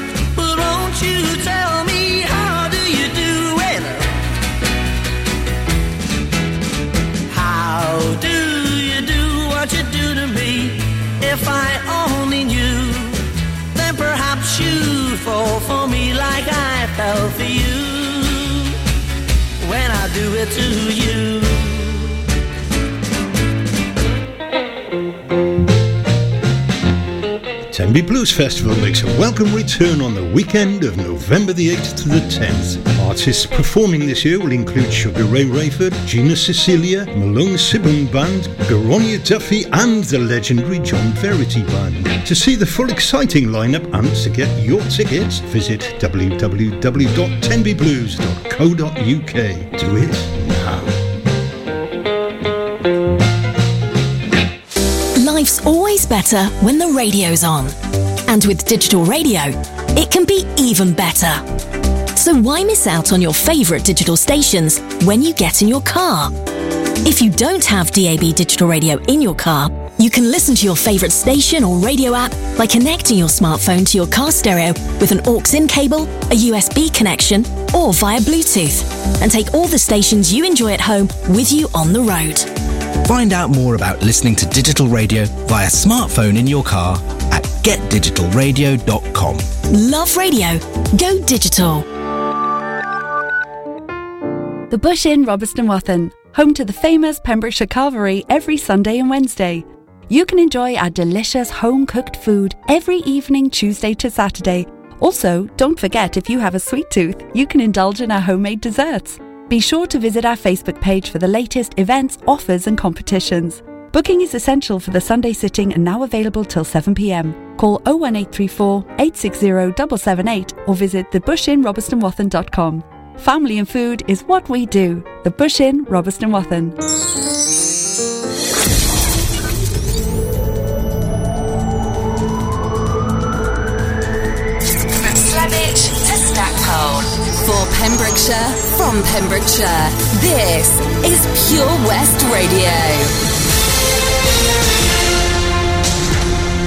but won't you tell me how do you do it? How do you do what you do to me? If I only knew, then perhaps you'd fall for me like I fell for you when I do it to you. Tenby Blues Festival makes a welcome return on the weekend of November the 8th to the 10th. Artists performing this year will include Sugar Ray Rayford, Gina Cecilia, Malone Sibun Band, Garonia Duffy and the legendary John Verity Band. To see the full exciting lineup and to get your tickets, visit www.tenbyblues.co.uk. Do it Always better when the radio's on. And with digital radio, it can be even better. So why miss out on your favourite digital stations when you get in your car? If you don't have DAB digital radio in your car, you can listen to your favourite station or radio app by connecting your smartphone to your car stereo with an aux-in cable, a USB connection, or via Bluetooth, and take all the stations you enjoy at home with you on the road. Find out more about listening to digital radio via smartphone in your car at getdigitalradio.com. Love radio. Go digital. The Bush Inn, Robeston Wathen, home to the famous Pembrokeshire Carvery every Sunday and Wednesday. You can enjoy our delicious home cooked food every evening, Tuesday to Saturday. Also, don't forget if you have a sweet tooth, you can indulge in our homemade desserts. Be sure to visit our Facebook page for the latest events, offers, and competitions. Booking is essential for the Sunday sitting and now available till 7 pm. Call 01834 860 778 or visit thebushinrobertsonwathen.com. Family and food is what we do. The Bush Inn, Robeston Wathen. From Slevich to Stackpole. For Pembrokeshire, from Pembrokeshire, this is Pure West Radio.